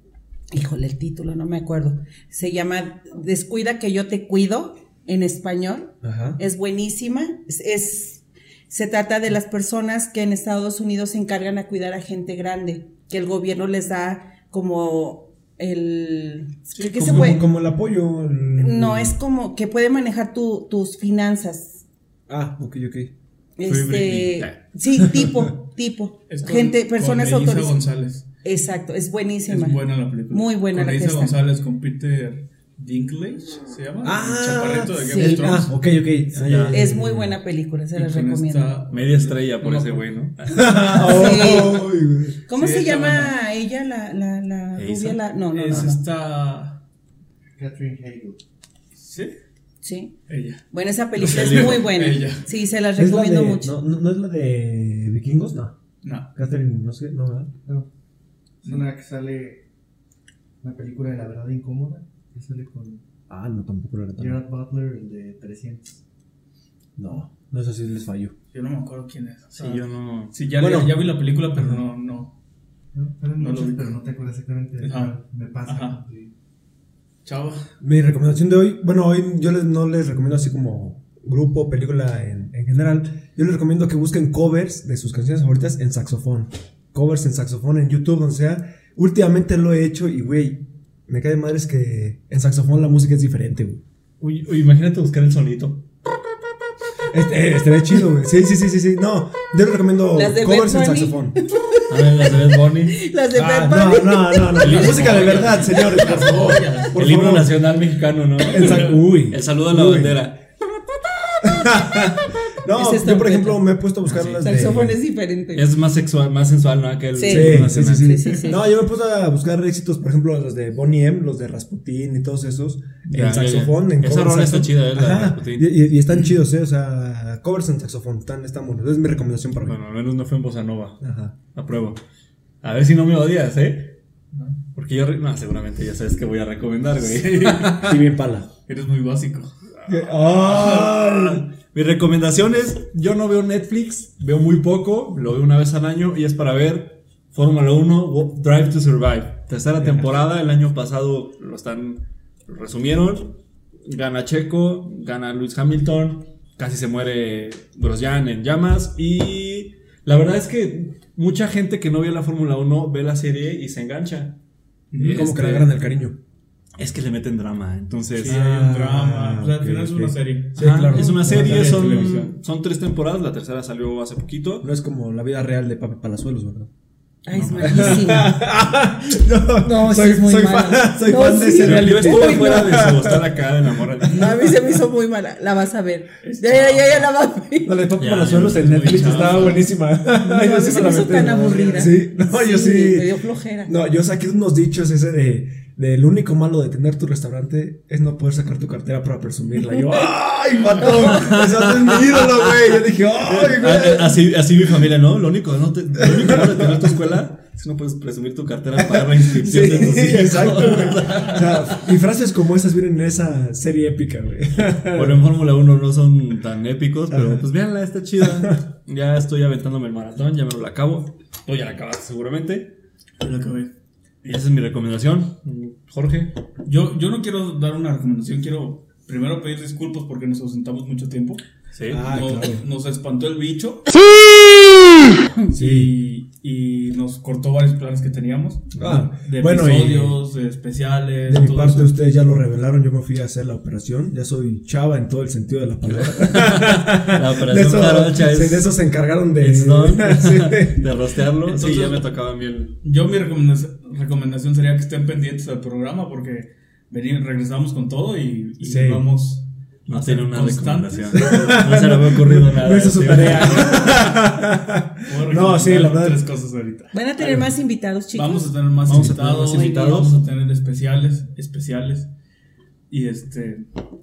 Híjole, el título, no me acuerdo. Se llama Descuida que yo te cuido en español. Ajá. Es buenísima. Es, es- se trata de las personas que en Estados Unidos se encargan a cuidar a gente grande, que el gobierno les da como el... ¿qué se como, puede? como el apoyo. el- No, es como que puede manejar tu- tus finanzas. Ah, ok, ok. Britney. Este, sí, tipo, tipo. Es con- gente, con personas Melissa autorizadas. González. Exacto, es buenísima. Es buena la película. Muy buena con la que Melissa está. González, con Peter Dinklage, ¿se llama? Ah, el chaparrito de Game sí. of Thrones. Ah, ok, ok. Ah, ya, ya, ya. Es muy buena película, se Y las con recomiendo. esta- Media estrella por no, ese güey, ¿no? Ay, güey. ¿Cómo Sí, se está llama buena. ella? La, la, la ¿Eiza? rubia, la. No, no, no. Es no. esta. Catherine Hagel. ¿Sí? Sí. Ella. Bueno, esa película No es sé, muy buena. ella. Sí, se las ¿Es la recomiendo de- mucho. No, no- ¿No es la de vikingos? No. No. Catherine, no sé, no, ¿verdad? No. Es una que sale. Una película de la verdad incómoda. Que sale con Ah, no, tampoco era tan. Gerard Butler, el de 300. No, no es así, les falló. Yo no me acuerdo quién es. O Sí, sea, yo no. sí, ya, Bueno. ya vi la película, pero no, no. No, salen No lo muchos, ubico. pero no te acuerdas exactamente de Ajá. cuál. Me pasa. Ajá. Sí. Chava. Mi recomendación de hoy, bueno, hoy yo les, no les recomiendo así como grupo, película en, en general. Yo les recomiendo que busquen covers de sus canciones favoritas en saxofón. Covers en saxofón en YouTube, donde sea. Últimamente lo he hecho y, güey, me cae de madres que en saxofón la música es diferente, güey. Uy, uy, imagínate buscar el sonito. Este, eh, estaría chido, güey. Sí, sí, sí, sí, sí. No, yo les recomiendo Las de Bad covers en Bunny. saxofón. A ver, las de Bad Bunny. Las de Ah, Bad no, Bunny. no, no, no. La música de verdad, señores, por favor. Por el himno favor. nacional mexicano, ¿no? El sa- uy. El saludo a la Uy. bandera. No, Ese es yo por trompeta. ejemplo me he puesto a buscar las de... Saxofón es diferente. Es más sexual, más sensual, ¿no? Aquel Sí. himno Sí, sí, nacional. sí, sí. Sí, sí, sí. No, yo me puse a buscar éxitos, por ejemplo, los de Bonnie M, los de Rasputin y todos esos. Ya, ya, ya. en saxofón, en Esa rola está chida, eh, la de Ajá, Rasputín. Y, y- y están chidos, ¿eh? O sea, covers en saxofón, están, están buenos. Es mi recomendación para mí. Bueno, al menos no fue en Bossa Nova. Ajá. Apruebo. A ver si no me odias, ¿eh? Porque yo. re- No, seguramente ya sabes que voy a recomendar, güey. Y bien pala. Eres muy básico. ¡Ay! Mi recomendación es, yo no veo Netflix, veo muy poco, lo veo una vez al año y es para ver Fórmula 1 Wo- Drive to Survive. Tercera temporada, el año pasado lo están, lo resumieron, gana Checo, gana Lewis Hamilton, casi se muere Grosjean en llamas y la verdad es que mucha gente que no vio la Fórmula 1 ve la serie y se engancha. Como Este, que le agarran el cariño. Es que le meten drama, entonces... Sí, hay un drama. O sea, ok, al final es una ok. serie. Sí, Ah, Ajá, claro. Es una Una serie, serie de son, televisión. son tres temporadas, la tercera salió hace poquito. No es como la vida real de Papi Palazuelos, ¿verdad? Ay, es malísima. No, No, sí soy, es muy soy mala. fan, soy No, fan de sí. ese Yo, reality. yo estuve Uy, fuera no. de su hostal acá de la morra. A mí se me hizo muy mala. La vas a ver. Ya, ya, ya, ya la vas a ver. No, la de Papi Ya, Palazuelos ya, en muy Netflix chafa. estaba buenísima. Ay, No, a mí sí se la me hizo metí. tan aburrida. Sí, no, yo sí. Me dio flojera. No, yo saqué unos dichos ese de, de lo único malo de tener tu restaurante es no poder sacar tu cartera para presumirla. Yo, ¡ay, matón! Eso es mi ídolo, güey. Yo dije, ¡ay, güey! Ah, Así, así mi familia, ¿no? Lo único, no te, lo único bueno de tener tu escuela es que no puedes presumir tu cartera para pagar la Sí, inscripción de tus hijos. exacto. güey. O Ah, sea, y frases como esas vienen en esa serie épica, güey. Bueno, en Fórmula 1 no son tan épicos, pero pues véanla, está chida. Ya estoy aventándome el maratón, ya me lo acabo. Tú ya la acabaste seguramente. Yo la acabé. Y esa es mi recomendación. Jorge. Yo, yo no quiero dar una recomendación, quiero primero pedir disculpas porque nos ausentamos mucho tiempo. Sí. Ah, nos, claro. nos espantó el bicho. Sí. Y, y nos cortó varios planes que teníamos. Ah, de bueno, y- episodios, de especiales. De mi todo parte, eso. ustedes ya lo revelaron. Yo me fui a hacer la operación. Ya soy chava en todo el sentido de la palabra. La De operación Ah, eso, Jarocha sí, es. de eso se encargaron de. It's done. Sí. de rostearlo. sí, Entonces- ya me tocaba a mí el. Yo mi recomendación, recomendación sería que estén pendientes del programa porque venimos, regresamos con todo y, y Sí. vamos. No a tiene ser una constantes. recomendación. No se le había ocurrido nada. No hizo su Sí. tarea. Voy a No, sí, la recomendar verdad. Tres cosas ahorita. Van a tener más invitados, chicos. Vamos a tener más Vamos a tener invitados. más invitados. Vamos a tener especiales, especiales. Y este,